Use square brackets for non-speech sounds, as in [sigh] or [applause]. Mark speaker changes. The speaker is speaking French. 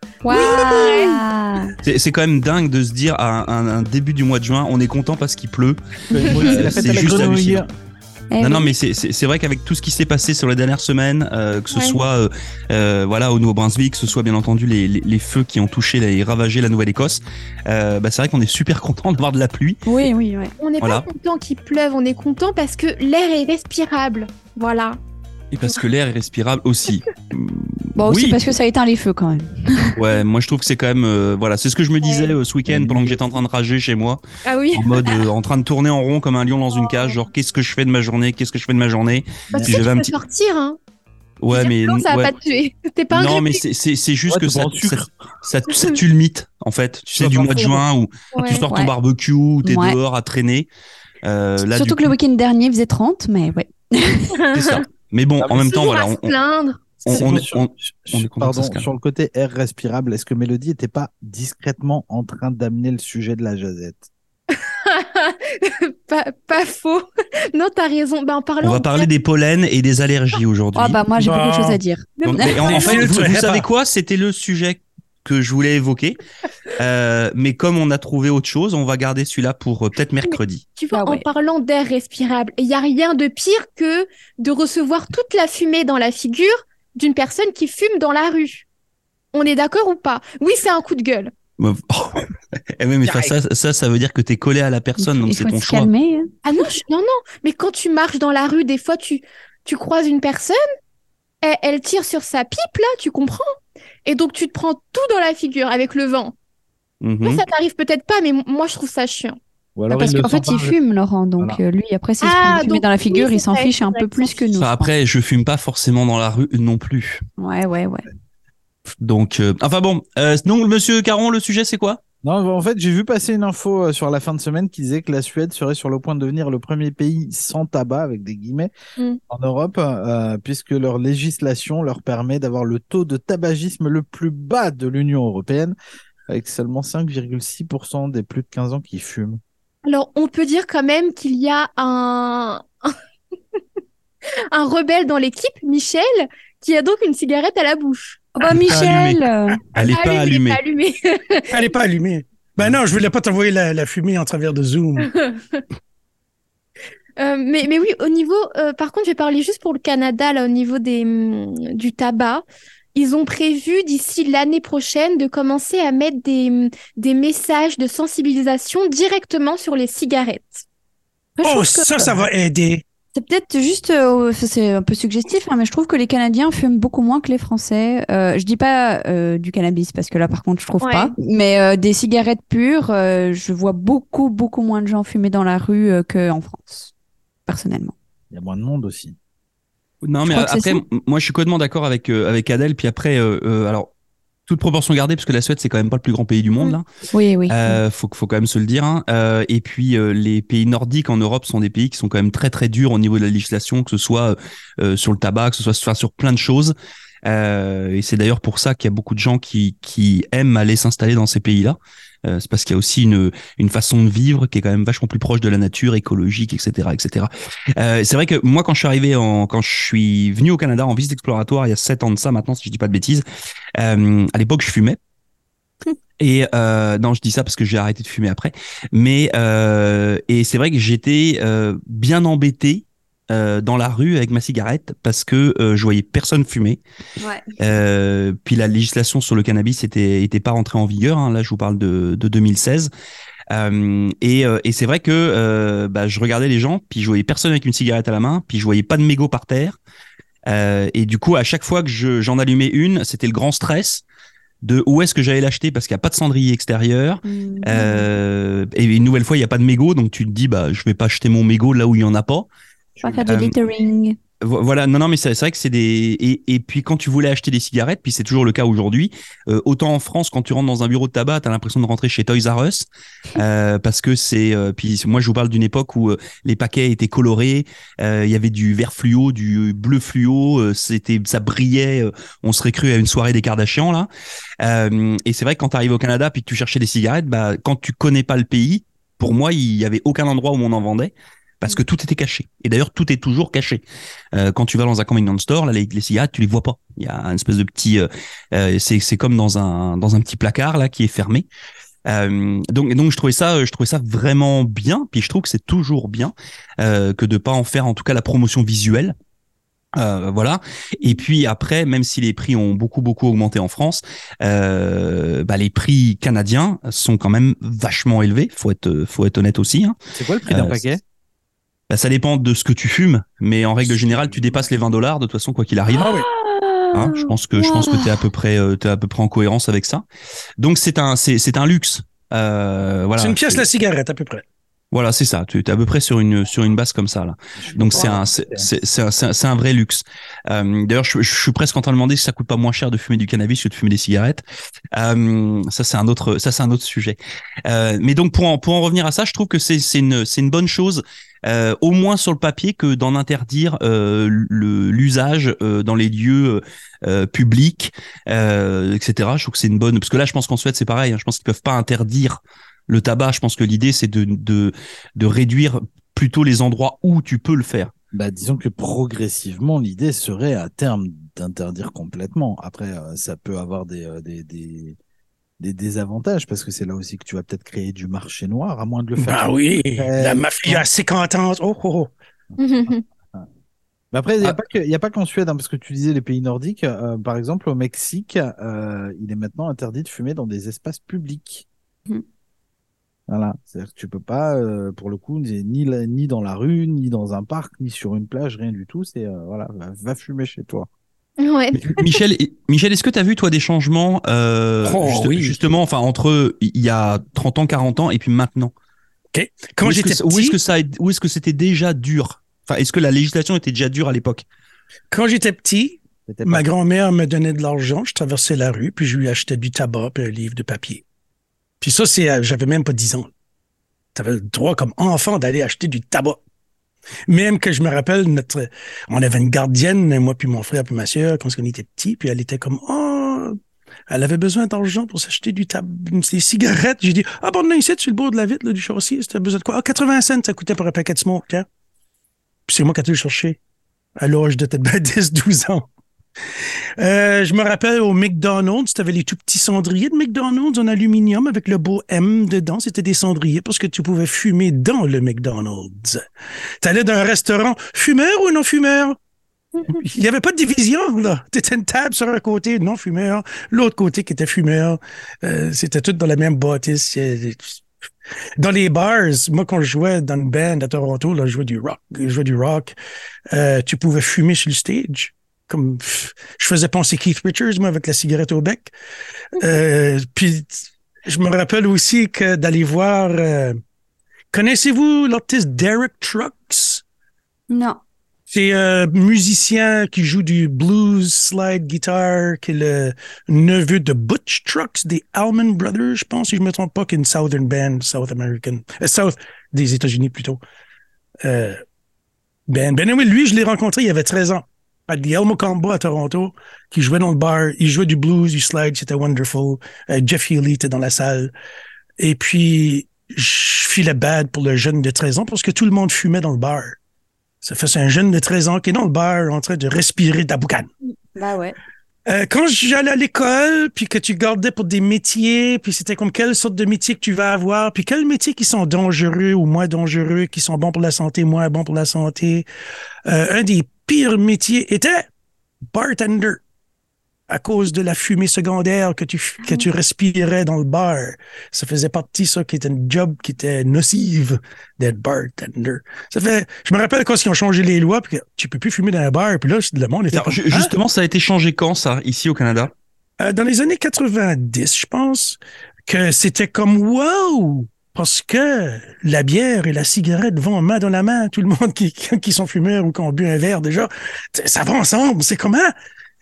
Speaker 1: Waouh
Speaker 2: C'est c'est quand même dingue de se dire à un, un début du mois de juin, on est content parce qu'il pleut.
Speaker 3: C'est la fête
Speaker 2: c'est
Speaker 3: à la
Speaker 2: juste hallucinant.
Speaker 1: Eh
Speaker 2: non,
Speaker 1: oui.
Speaker 2: non, mais c'est- vrai qu'avec tout ce qui s'est passé sur les dernières semaines, euh, que ce
Speaker 4: Ouais.
Speaker 2: soit euh, euh, voilà au Nouveau-Brunswick, que ce soit bien entendu les, les, les feux qui ont touché et ravagé la Nouvelle-Écosse, euh, bah, c'est vrai qu'on est super content d'avoir de la pluie.
Speaker 1: Oui, oui, ouais.
Speaker 4: On n'est
Speaker 2: Voilà.
Speaker 4: pas content qu'il pleuve, on est content parce que l'air est respirable. Voilà.
Speaker 2: Et parce que l'air est respirable aussi. [laughs]
Speaker 1: Bon, aussi
Speaker 2: oui,
Speaker 1: parce que ça éteint les feux quand même. [laughs]
Speaker 2: ouais, moi je trouve que c'est quand même, euh, voilà, c'est ce que je me disais euh, ce week-end pendant que j'étais en train de rager chez moi,
Speaker 4: Ah oui,
Speaker 2: en mode euh, en train de tourner en rond comme un lion dans une cage, genre qu'est-ce que je fais de ma journée, qu'est-ce que je fais de ma journée?
Speaker 4: bah, tu
Speaker 2: Puis j'avais
Speaker 4: tu
Speaker 2: un
Speaker 4: peux
Speaker 2: petit-
Speaker 4: sortir, hein.
Speaker 2: Ouais, mais
Speaker 4: non, ça va
Speaker 2: ouais.
Speaker 4: pas te tuer. [laughs] T'es pas un
Speaker 2: non, mais c'est- c'est c'est juste
Speaker 3: Ouais,
Speaker 2: que ça, ça, ça, ça tue le mythe, en fait. Tu sais, du mois de juin où
Speaker 4: Ouais.
Speaker 2: tu sors ton barbecue, où t'es
Speaker 1: Ouais.
Speaker 2: dehors à traîner. Euh, là,
Speaker 1: Surtout que le week-end dernier il faisait 30, mais ouais.
Speaker 2: c'est ça. Mais bon, en même
Speaker 3: c'est
Speaker 2: temps, voilà, on,
Speaker 4: se plaindre.
Speaker 2: On- on
Speaker 3: sur-
Speaker 2: on- on
Speaker 3: pardon, le côté air respirable, est-ce que Mélodie était pas discrètement en train d'amener le sujet de la jazette? [laughs]
Speaker 4: Pas, pas faux. [laughs] non, t'as raison. Bah, en parlant
Speaker 2: on va parler des pollens et des allergies aujourd'hui.
Speaker 1: Ah bah moi j'ai
Speaker 5: Bah.
Speaker 1: beaucoup de choses à dire.
Speaker 2: Donc, mais en, en fait,
Speaker 5: Filtre,
Speaker 2: vous, savez quoi? C'était le sujet que je voulais évoquer. Euh, mais comme on a trouvé autre chose, on va garder celui-là pour euh, peut-être mercredi.
Speaker 4: Tu vois,
Speaker 1: Ah ouais.
Speaker 4: en parlant d'air respirable, il n'y a rien de pire que de recevoir toute la fumée dans la figure d'une personne qui fume dans la rue. On est d'accord ou pas? Oui, c'est un coup de gueule.
Speaker 2: Oh. [laughs] Eh oui, mais ça, ça, ça, ça veut dire que t'es collé à la personne, donc c'est ton
Speaker 1: se
Speaker 2: choix.
Speaker 1: calmer. hein.
Speaker 4: Ah non, je- non, non. Mais quand tu marches dans la rue, des fois, tu, tu croises une personne, elle, elle tire sur sa pipe, là, tu comprends? Et donc, tu te prends tout dans la figure avec le vent.
Speaker 2: Mhm.
Speaker 4: Moi, ça t'arrive peut-être pas, mais moi, je trouve ça chiant.
Speaker 3: Ou
Speaker 1: Ah,
Speaker 3: alors
Speaker 1: parce qu'en fait il fume Laurent, donc
Speaker 3: Voilà.
Speaker 1: euh, lui après se
Speaker 4: Ah,
Speaker 1: fumée
Speaker 4: donc,
Speaker 1: dans la figure
Speaker 4: c'est
Speaker 1: il s'en fiche
Speaker 4: c'est
Speaker 1: un peu plus que nous.
Speaker 2: Ça, après, je fume pas forcément dans la rue non plus.
Speaker 1: Ouais, ouais, ouais.
Speaker 2: Donc, euh, enfin bon, euh, donc Monsieur Caron, le sujet c'est quoi?
Speaker 3: Non, en fait, j'ai vu passer une info euh, sur la fin de semaine qui disait que la Suède serait sur le point de devenir le premier pays sans tabac, avec des guillemets,
Speaker 4: Mm.
Speaker 3: en Europe, euh, puisque leur législation leur permet d'avoir le taux de tabagisme le plus bas de l'Union européenne, avec seulement 5,6% des plus de 15 ans qui fument.
Speaker 4: Alors, on peut dire quand même qu'il y a un... [laughs] un rebelle dans l'équipe, Michel, qui a donc une cigarette à la bouche.
Speaker 1: Oh bah Michel [laughs]
Speaker 2: Elle est pas allumée.
Speaker 4: Pas allumée.
Speaker 5: Elle est pas allumée. Ben non, je voulais pas t'envoyer la, la fumée en travers de Zoom. [laughs]
Speaker 4: Euh, mais, mais oui, au niveau, euh, par contre, je vais parler juste pour le Canada, là, au niveau des, hum, du tabac. Ils ont prévu d'ici l'année prochaine de commencer à mettre des, des messages de sensibilisation directement sur les cigarettes. Je
Speaker 5: Oh,
Speaker 4: que
Speaker 5: ça, ça va aider.
Speaker 1: C'est peut-être juste, euh, c'est un peu suggestif, hein, mais je trouve que les Canadiens fument beaucoup moins que les Français. Euh, je dis pas euh, du cannabis parce que là, par contre, je trouve
Speaker 4: Ouais.
Speaker 1: pas. Mais euh, des cigarettes pures, euh, je vois beaucoup, beaucoup moins de gens fumer dans la rue euh, qu'en France, personnellement.
Speaker 3: Il y a moins de monde aussi.
Speaker 2: Non,
Speaker 1: Je
Speaker 2: mais après, moi, je suis complètement d'accord avec euh, avec Adèle. Puis après, euh, euh, alors toute proportion gardée, parce que la Suède, c'est quand même pas le plus grand pays du monde, là.
Speaker 1: Oui, oui.
Speaker 2: Euh, faut, faut quand même se le dire. Hein. Euh, et puis, euh, les pays nordiques en Europe sont des pays qui sont quand même très très durs au niveau de la législation, que ce soit euh, sur le tabac, que ce soit sur plein de choses. Euh, et c'est d'ailleurs pour ça qu'il y a beaucoup de gens qui, qui aiment aller s'installer dans ces pays-là. Euh, c'est parce qu'il y a aussi une, une façon de vivre qui est quand même vachement plus proche de la nature, écologique, etc., etc. Euh, c'est vrai que moi, quand je suis arrivé en, quand je suis venu au Canada en visite exploratoire il y a sept ans de ça maintenant, si je dis pas de bêtises, euh, à l'époque, je fumais. Et euh, non, je dis ça parce que j'ai arrêté de fumer après. Mais euh, et c'est vrai que j'étais euh, bien embêté euh, dans la rue avec ma cigarette parce que euh, je voyais personne fumer.
Speaker 1: Ouais.
Speaker 2: Euh, puis la législation sur le cannabis était était pas rentrée en vigueur. hein. Là, je vous parle de, de 2016. Euh, et et c'est vrai que euh, bah, je regardais les gens, puis je voyais personne avec une cigarette à la main, puis je voyais pas de mégot par terre. Euh, et du coup, à chaque fois que je- j'en allumais une, c'était le grand stress de où est-ce que j'allais l'acheter parce qu'il n'y a pas de cendrier extérieur.
Speaker 1: Mm.
Speaker 2: Euh, et une nouvelle fois, il n'y a pas de mégot, donc tu te dis, bah, je vais pas acheter mon mégot là où il y en a pas.
Speaker 1: Va faire du
Speaker 2: euh,
Speaker 1: littering.
Speaker 2: Vo- Voilà, non, non, mais c'est vrai que c'est des. Et, et puis quand tu voulais acheter des cigarettes, puis c'est toujours le cas aujourd'hui, euh, autant en France, quand tu rentres dans un bureau de tabac, t'as l'impression de rentrer chez Toys R Us, [laughs] euh, parce que c'est. euh, puis moi, je vous parle d'une époque où les paquets étaient colorés, il y avait du vert fluo, du bleu fluo, c'était, ça brillait, on serait cru à une soirée des Kardashians là. Et c'est vrai que quand tu arrives au Canada puis que tu cherchais des cigarettes, bah quand tu connais pas le pays, pour moi, il y avait aucun endroit où on en vendait parce que tout était caché. Et d'ailleurs, tout est toujours caché. Euh, quand tu vas dans un convenience store, là, les, les cigarettes, tu les vois pas. Il y a une espèce de petit, euh, euh, c'est c'est comme dans un dans un petit placard là qui est fermé. Euh, donc donc je trouvais ça je trouvais ça vraiment bien. Puis je trouve que c'est toujours bien que de pas en faire en tout cas la promotion visuelle. Euh, voilà. Et puis après, même si les prix ont beaucoup beaucoup augmenté en France, euh, bah, les prix canadiens sont quand même vachement élevés. Faut être faut être honnête aussi. Hein.
Speaker 3: C'est quoi le prix d'un
Speaker 2: Euh,
Speaker 3: paquet?
Speaker 2: Bah, ça dépend de ce que tu fumes, mais en règle générale, tu dépasses les 20 dollars de toute façon quoi qu'il arrive.
Speaker 5: Ah oui.
Speaker 2: Hein, je pense que je pense que t'es à peu près euh, t'es à peu près en cohérence avec ça. Donc c'est un c'est c'est un luxe. Euh, voilà.
Speaker 5: c'est une pièce la cigarette, à peu près.
Speaker 2: Voilà, c'est ça. Tu es à peu près sur une sur une base comme ça là. Donc c'est un c'est un, c'est un- c'est un vrai luxe. Euh, D'ailleurs, je, je suis presque en train de demander si ça coûte pas moins cher de fumer du cannabis que de fumer des cigarettes. Euh, ça c'est un autre ça c'est un autre sujet. Euh, mais donc pour en pour en revenir à ça, je trouve que c'est c'est une c'est une bonne chose. euh, au moins sur le papier que d'en interdire euh, le l'usage euh, dans les lieux euh, publics, euh, etc. Je trouve que c'est une bonne parce que là, je pense qu'en Suède c'est pareil. hein. je pense qu'ils peuvent pas interdire le tabac. Je pense que l'idée c'est de de de réduire plutôt les endroits où tu peux le faire.
Speaker 3: Bah, disons que progressivement, l'idée serait à terme d'interdire complètement. Après, euh, ça peut avoir des, euh, des, des, des désavantages parce que c'est là aussi que tu vas peut-être créer du marché noir, à moins de le faire.
Speaker 5: Bah oui, la mafia 50 ans. Oh, oh, oh.
Speaker 3: Mais après, il n'y a,
Speaker 2: Ah.
Speaker 3: a pas qu'en Suède, hein, parce que tu disais les pays nordiques. euh, par exemple, au Mexique, euh, il est maintenant interdit de fumer dans des espaces publics.
Speaker 1: Hmm.
Speaker 3: Voilà, c'est-à-dire que tu peux pas, euh, pour le coup, ni, ni la- ni dans la rue, ni dans un parc, ni sur une plage, rien du tout. C'est euh, voilà, va, va fumer chez toi.
Speaker 4: Ouais.
Speaker 2: Michel, Michel, est-ce que tu as vu toi des changements euh,
Speaker 5: Oh,
Speaker 2: juste-
Speaker 5: oui.
Speaker 2: justement, enfin entre il y a 30 ans, 40 ans et puis maintenant?
Speaker 5: Quand
Speaker 2: Où est-ce que
Speaker 5: j'étais
Speaker 2: ça- où est-ce
Speaker 5: petit,
Speaker 2: que ça, où est-ce que c'était déjà dur? Enfin, est-ce que la législation était déjà dure à l'époque?
Speaker 5: Quand j'étais petit, ma grand-mère me donnait de l'argent, je traversais la rue, puis je lui achetais du tabac et un livre de papier. Puis ça, c'est, euh, j'avais même pas 10 ans. T'avais le droit comme enfant d'aller acheter du tabac. Même que je me rappelle, notre, on avait une gardienne, moi puis mon frère puis ma sœur, quand on était petits, puis elle était comme, oh, elle avait besoin d'argent pour s'acheter du tabac, des cigarettes. J'ai dit, ah bon, non, ici, sur le bord de la vitre, là, du chaussée, c'était besoin de quoi? Ah, 80 cents, ça coûtait pour un paquet de smoke, hein? Puis c'est moi qui ai été le chercher. À l'âge de peut-être [laughs] 10, 12 ans. Euh, je me rappelle au McDonald's, tu avais les tout petits cendriers de McDonald's en aluminium avec le beau M dedans. C'était des cendriers parce que tu pouvais fumer dans le McDonald's. Tu allais d'un restaurant fumeur ou non fumeur? [laughs] Il n'y avait pas de division, là. T'étais une table sur un côté, non fumeur, l'autre côté qui était fumeur. Euh, C'était tout dans la même bâtisse. Dans les bars, moi, quand je jouais dans une band à Toronto, là, je jouais du rock, je jouais du rock, euh, tu pouvais fumer sur le stage. Comme, je faisais penser Keith Richards, moi, avec la cigarette au bec. Euh, puis, je me rappelle aussi que d'aller voir, euh, connaissez-vous l'artiste Derek Trucks?
Speaker 1: Non.
Speaker 5: C'est un musicien qui joue du blues slide guitar, qui est le neveu de Butch Trucks des Allman Brothers, je pense, si je me trompe pas, qui est une Southern band, South American, euh, South des États-Unis plutôt. Euh, ben, ben oui, lui, je l'ai rencontré, il avait 13 ans, Elmo Combo à Toronto, qui jouait dans le bar, il jouait du blues, du slide, c'était wonderful. Euh, Jeff Healy était dans la salle. Et puis, je filais bad pour le jeune de 13 ans parce que tout le monde fumait dans le bar. Ça fait un jeune de 13 ans qui est dans le bar en train de respirer de la boucane.
Speaker 1: Bah ouais.
Speaker 5: Euh, quand j'allais à l'école, puis que tu gardais pour des métiers, puis c'était comme quelle sorte de métier que tu vas avoir, puis quels métiers qui sont dangereux ou moins dangereux, qui sont bons pour la santé, moins bons pour la santé. Euh, un des pires métiers était bartender à cause de la fumée secondaire que tu, que tu respirais dans le bar. Ça faisait partie, ça, qui était une job qui était nocive d'être bartender. Ça fait, je me rappelle quand ils ont changé les lois, puis que tu peux plus fumer dans un bar, puis là, le monde était
Speaker 2: Alors,
Speaker 5: comme, Hein?
Speaker 2: Justement, ça a été changé quand ça ici au Canada?
Speaker 5: Euh, dans les années 90, je pense, que c'était comme wow! Parce que la bière et la cigarette vont main dans la main. Tout le monde qui, [laughs] qui sont fumeurs ou qui ont bu un verre déjà, ça va ensemble. C'est comment?